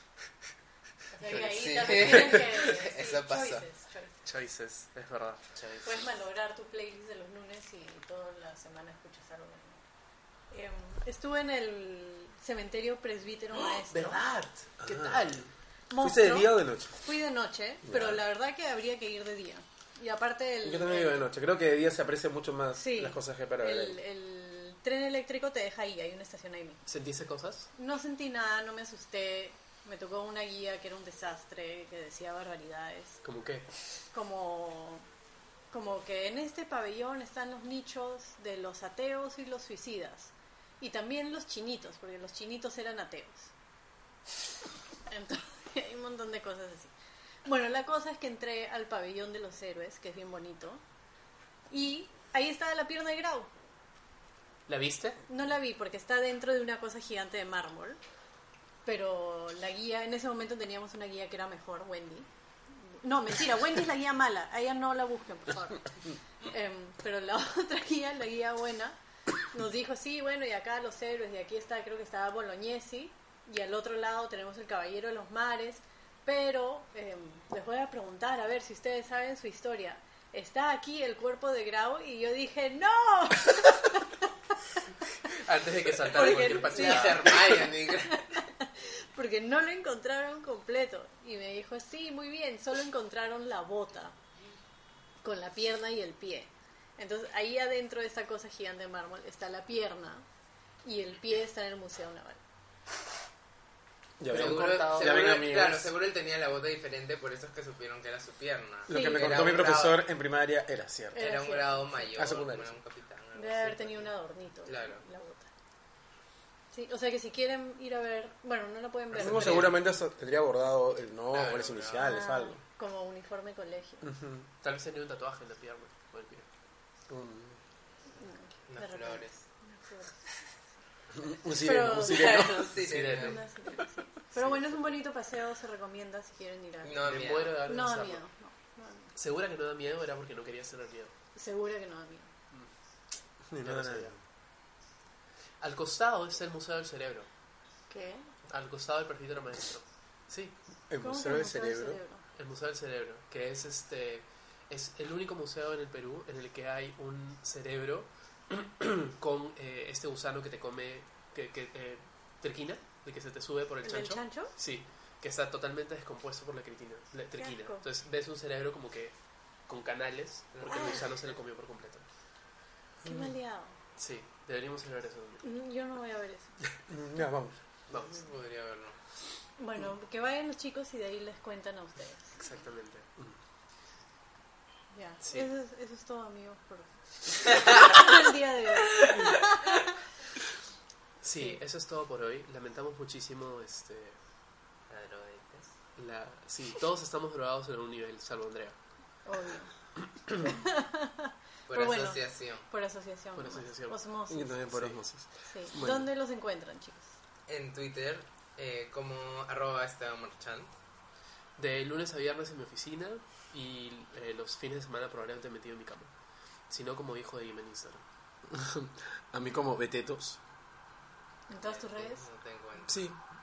O sea, que ahí Sí. también tienes que... sí, Eso pasa. choices, choices. Choices, es verdad. Puedes malograr tu playlist de los lunes y toda la semana escuchas algo. nuevo. Em, estuve en el cementerio presbítero maestro. ¿Verdad? ¿Qué Ah. tal? ¿Ah? ¿Fuiste de Monstruo. día o de noche? Fui de noche, pero la verdad que habría que ir de día. Y aparte el, Yo también iba de noche. Creo que de día se aprecia mucho más sí, las cosas que para ver. el, ahí. el tren eléctrico te deja ahí, hay una estación ahí mismo. ¿Sentiste cosas? No sentí nada, no me asusté. Me tocó una guía que era un desastre, que decía barbaridades. ¿Cómo qué? como como que en este pabellón están los nichos de los ateos y los suicidas y también los chinitos porque los chinitos eran ateos entonces hay un montón de cosas así bueno la cosa es que entré al pabellón de los héroes que es bien bonito y ahí estaba la pierna de Grau ¿La viste? no la vi porque está dentro de una cosa gigante de mármol. Pero la guía, en ese momento teníamos una guía que era mejor, Wendy. No, mentira, Wendy es la guía mala. A ella no la busquen, por favor. Em, pero la otra guía, la guía buena, nos dijo, sí, bueno, y acá los héroes, y aquí está, creo que estaba Bolognesi, y al otro lado tenemos el Caballero de los Mares, pero em, les voy a preguntar, a ver si ustedes saben su historia. Está aquí el cuerpo de Grau y yo dije, no, Antes de que saltara Porque- cualquier patilla sí. de Hermione. Porque no lo encontraron completo. Y me dijo, sí, muy bien, solo encontraron la bota con la pierna y el pie. Entonces ahí adentro de esa cosa gigante de mármol está la pierna y el pie está en el Museo Naval. Ya ven, Seguro, cortado. Ya seguro- ven, amigos. claro, seguro él tenía la bota diferente, por eso es que supieron que era su pierna. Lo que me Sí. contó mi Era un profesor en primaria era cierto. Era un Gracias. grado mayor, Ah, secundario, era un sí. capitán. algo Debe así, haber porque- tenido un adornito Claro. la bota. Sí, o sea que si quieren ir a ver, bueno, no la pueden ver. Luego seguramente hasta tendría bordado el nombre, Claro, las claro. iniciales, Ah, algo. Como uniforme colegio. Tal vez tenía un tatuaje en la pierna. o el pie. Un, De Unas repente. flores. un sireno, Pero, un sireno. Sí, Sirena. no. Una sirena, sí. Pero bueno, es un bonito paseo, se recomienda si quieren ir a No, da Me miedo. muero de ganas de No da hacerlo. miedo, no, no da miedo. Segura que no da miedo era porque no quería tener miedo. Segura que no da miedo. Ni Ya nada, lo sabía. nada. Al costado es el Museo del Cerebro. ¿Qué? Al costado del presbítero maestro. Sí, El ¿Cómo que museo del cerebro. el Museo del Cerebro, que es este es el único museo en el Perú en el que hay un cerebro con eh, este gusano que te come, que, que eh, triquina, de que se te sube por el ¿El del chancho. chancho? Sí, que está totalmente descompuesto por la cretina, la triquina. asco. Entonces ves un cerebro como que con canales, porque el gusano se lo comió por completo. Qué maleado. Sí, deberíamos celebrar eso. un día. Mm, Yo no voy a ver eso. Mm, Ya, vamos. Vamos, Podría haberlo. Bueno, que vayan los chicos y de ahí les cuentan a ustedes. exactamente. Ya. Sí. Eso, es, eso es todo, amigos, por el día de hoy. Sí, eso es todo por hoy. Lamentamos muchísimo este la drogadicta. La sí, todos estamos drogados en algún nivel, salvo Andrea. Obvio. Por Pero bueno. asociación. Por asociación. Por nomás. asociación. Osmosis. Y también por Sí. osmosis. Sí. Bueno. ¿Dónde los encuentran, chicos? En Twitter, eh, como arroba Esteban Marchand. De lunes a viernes en mi oficina y eh, los fines de semana probablemente metido en mi cama. Si no, como hijo de Jim en Instagram. A mí como betetos. ¿En todas tus redes? No te encuentro. Sí.